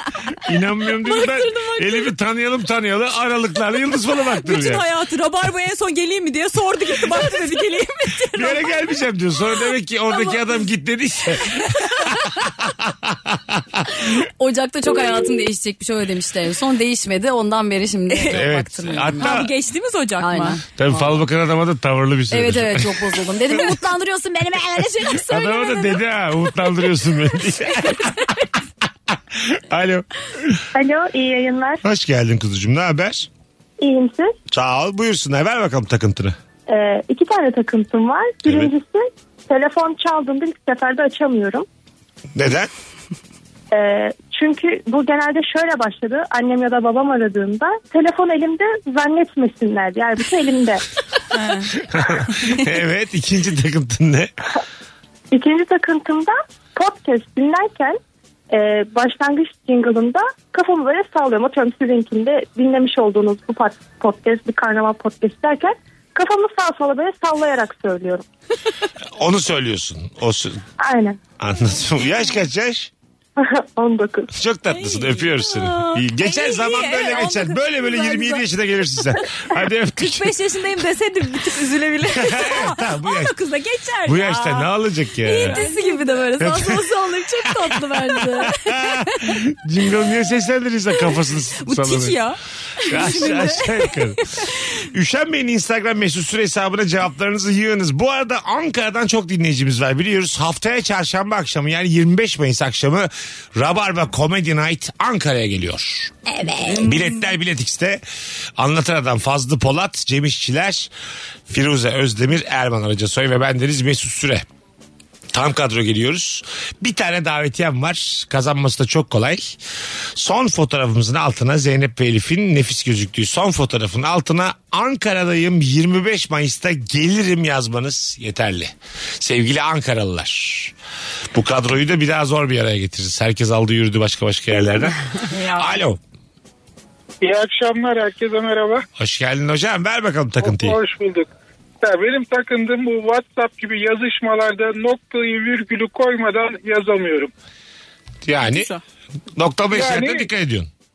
İnanmıyorum dedim ben. Elimi tanıyalım tanıyalım aralıklarla Yıldız Falı baktırıyor. Bütün ya. hayatı Rabarba'ya en son geleyim mi diye sordu gitti baktı dedi geleyim mi diye. Bir yere gelmeyeceğim diyor. Sonra demek ki oradaki adam git dediyse. Ocak'ta çok hayatım değişecekmiş öyle demişler. Son değişmedi ondan beri şimdi Evet. baktırmıyorum. ben. Hatta Bu geçtiğimiz Ocak mı? Aynen. tabii fal bakan adama da tavırlı bir şey. Evet evet çok bozuldum. Dedim umutlandırıyorsun beni ben öyle şeyler Adama da söylemedim. dedi ha umutlandırıyorsun beni diye. Alo. Alo iyi yayınlar. Hoş geldin kuzucuğum. Ne haber? İyiyim siz. Sağ ol. Buyursunlar. Ver bakalım takıntını. Ee, iki tane takıntım var. Birincisi telefon çaldığında ilk seferde açamıyorum. Neden? Ee, çünkü bu genelde şöyle başladı. Annem ya da babam aradığında telefon elimde zannetmesinler. Yani bütün elimde. evet. ikinci takıntın ne? İkinci takıntımda podcast dinlerken e, başlangıç jingle'ında kafamı böyle sallıyorum. Atıyorum sizinkinde dinlemiş olduğunuz bu pod- podcast bir karnaval podcast derken kafamı sağa sola böyle sallayarak söylüyorum. Onu söylüyorsun. O sö- Aynen. Anladım. Yaş kaç yaş? 19. Çok tatlısın. Öpüyoruz seni. İyi. Geçer Ay, iyi, zaman evet, böyle on geçer. dokuz Böyle böyle güzel, 27 güzel. yaşına gelirsin sen. Hadi öptük. 5 yaşındayım deseydim bir tık üzülebilirdim. Evet, tamam, bu yaş- 19'da geçer Bu ya. yaşta ne alacak ya? Dizisi gibi de böyle sağ sola sallayıp çok tatlı bence. Jingle niye seslendirirsen kafasını Bu tik sallanıyor. ya. Aşağı, aşağı yukarı. Üşenmeyin Instagram mesut süre hesabına cevaplarınızı yığınız. Bu arada Ankara'dan çok dinleyicimiz var biliyoruz. Haftaya çarşamba akşamı yani 25 Mayıs akşamı Rabarba Comedy Night Ankara'ya geliyor. Evet. Biletler Bilet X'te. Anlatan Adam Fazlı Polat, Cem İşçiler, Firuze Özdemir, Erman Arıca Soy ve bendeniz Mesut Süre. Tam kadro geliyoruz. Bir tane davetiyem var. Kazanması da çok kolay. Son fotoğrafımızın altına Zeynep ve Elif'in nefis gözüktüğü son fotoğrafın altına Ankara'dayım 25 Mayıs'ta gelirim yazmanız yeterli. Sevgili Ankaralılar. Bu kadroyu da bir daha zor bir araya getiririz. Herkes aldı yürüdü başka başka yerlerden. Alo. İyi akşamlar herkese merhaba. Hoş geldin hocam. Ver bakalım takıntıyı. Hoş bulduk. Ya benim takındığım bu WhatsApp gibi yazışmalarda noktayı virgülü koymadan yazamıyorum. Yani nokta beşlerde Yani- dikkat ediyorsun.